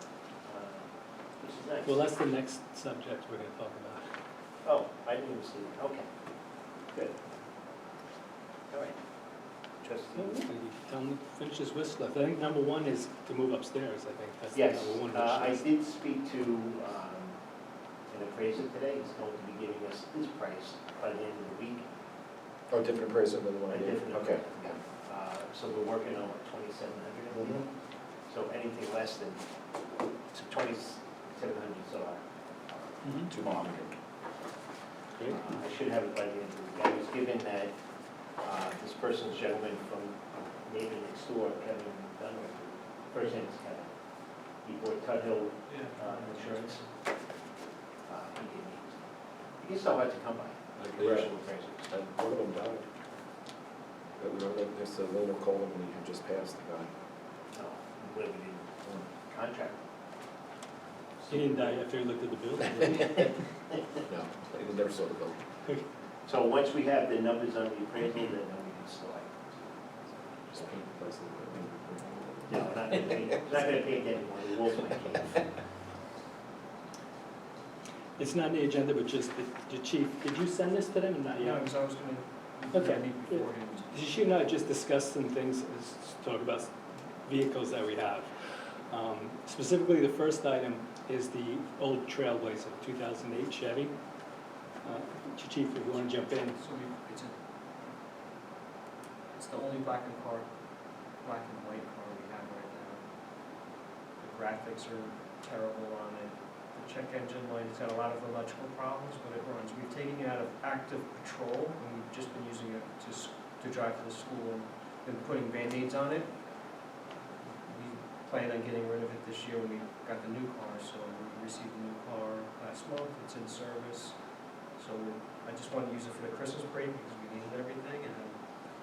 uh, Which is nice. Well, that's the next subject we're gonna talk about. Oh, I didn't even see that, okay. Good. All right. Trustee? Mm-hmm. Tell him, to finish his wish list. I think number one is to move upstairs, I think, that's the Yes, number one uh, I wish list. did speak to um, an appraiser today, he's going to be giving us his price by the end of the week. Oh, different appraiser than the one I A gave? different Okay. appraiser, yeah. Uh, So we're working on what, twenty-seven hundred? Mm-hmm. Mhm. So anything less than, so twenty-seven hundred is our, Mhm. Two hundred. Great. I should have it by the end of the week. I was given that, uh, this person's gentleman from Navy next door, Kevin Dunlap, first name is Kevin. He bought Tuthill uh, Insurance. Uh, He gave me, he's so hard to come by, like the Right. usual appraisers. And one of them died. But remember, that there's a little column we had just passed, the guy. No, we wouldn't even contract. He didn't die after he looked at the bill. did he? No, he never saw the bill. So once we have the numbers on the appraisal, then we can select. Just paint the place a little No, not gonna paint, not gonna paint anymore, the wolf might cave. It's not on the agenda, but just the, the chief, did you send this to them or not Yeah, yet? because I was gonna, Okay. yeah, meet beforehand. She and I just discussed some things, s- talk about vehicles that we have. Um, Specifically, the first item is the old Trailblazer, 2008 Chevy. Uh, Chief, if you want to jump in, So we, it's a, it's the only black and car, black and white car we have right now. The graphics are terrible on it. The check engine light, it's got a lot of electrical problems, but it runs. We've taken it out of active patrol and we've just been using it to, s- to drive to the school and been putting Band-Aids on it. We plan on getting rid of it this year when we got the new car, so we received a new car last month. It's in service. So I just wanted to use it for the Christmas parade because we needed everything and